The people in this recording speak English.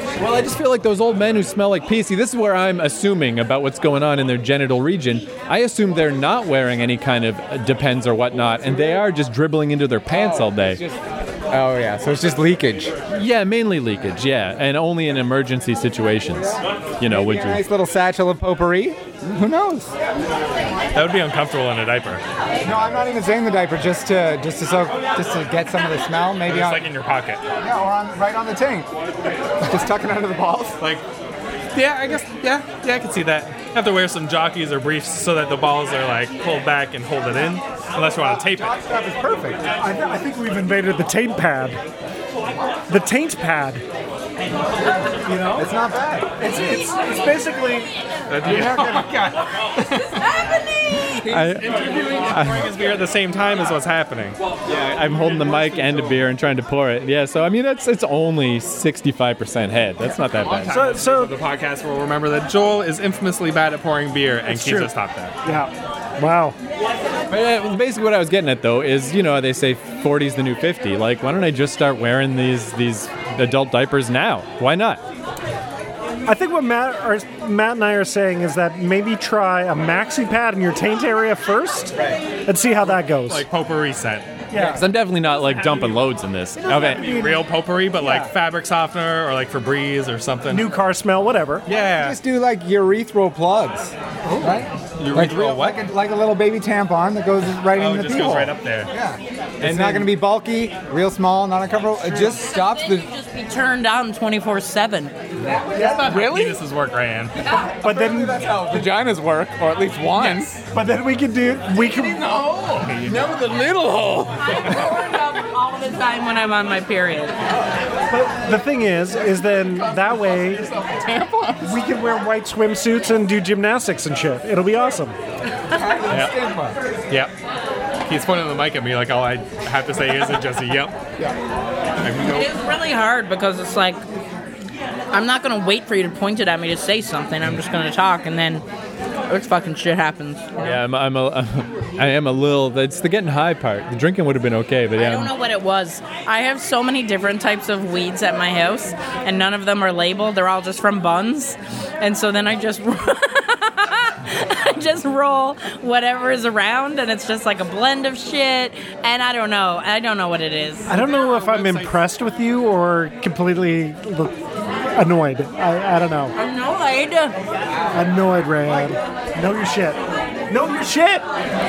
Well, I just feel like those old men who smell like pee. See, this is where I'm assuming about what's going on in their genital region. I assume they're not wearing any kind of uh, depends or whatnot, and they are just dribbling into their pants all day. Oh yeah, so it's just leakage. Yeah, mainly leakage. Yeah, and only in emergency situations. You know, would Yeah, you? nice little satchel of potpourri. Who knows? That would be uncomfortable in a diaper. No, I'm not even saying the diaper. Just to just to soak, just to get some of the smell. Maybe It's on, like in your pocket. yeah, or on right on the tank. just tuck it under the balls. Like, yeah, I guess, yeah, yeah, I can see that. You have to wear some jockeys or briefs so that the balls are like pulled back and hold it in, unless you want to tape Doc it. stuff is perfect. I, th- I think we've invaded the taint pad. The taint pad. You know, It's not bad. it's it's, it's basically That'd be- oh my god! I, Interviewing and pouring his beer at the same time is what's happening. I'm holding the mic and a beer and trying to pour it. Yeah, so I mean, that's it's only 65% head. That's not that bad. so so The podcast will remember that Joel is infamously bad at pouring beer and It's keeps true. us top that. yeah. Wow. But, uh, basically, what I was getting at though is, you know, they say 40 is the new 50. Like, why don't I just start wearing these these adult diapers now? Why not? I think what Matt are, Matt and I are saying is that maybe try a maxi pad in your taint area first, and see how that goes. Like potpourri scent. Because I'm definitely not like dumping loads in this. Okay. Real potpourri, but like Yeah. fabric softener or like Febreze or something. new car smell, whatever. yeah. Just do like urethral plugs, right? like, Urethral what? Like a, like a little baby tampon that goes right Oh, in it the just pee goes hole. right up there. Yeah. It's not going to be bulky, real small, not uncomfortable. It just stops the. Just be turned on 24 7. Really? This is work, Ryan. But then That's how vaginas work, or at least one. But then we could do we can No, the little hole. I'm poured up all the time when I'm on my period. but the thing is is then that way we can wear white swimsuits and do gymnastics and shit. It'll be awesome. Yep. He's pointing the mic at me like all I have to say is it just a yep. It's really hard because it's like I'm not gonna wait for you to point it at me to say something. I'm just gonna talk, and then this fucking shit happens. Yeah, I'm, I'm a, I am a little. It's the getting high part. The drinking would have been okay, but I don't yeah. know what it was. I have so many different types of weeds at my house, and none of them are labeled. They're all just from buns, and so then I just. I just roll whatever is around, and it's just like a blend of shit. And I don't know. I don't know what it is. I don't know if I'm impressed with you or completely look annoyed. I, I don't know. Annoyed. Annoyed, Rand. Know your shit. Know your shit.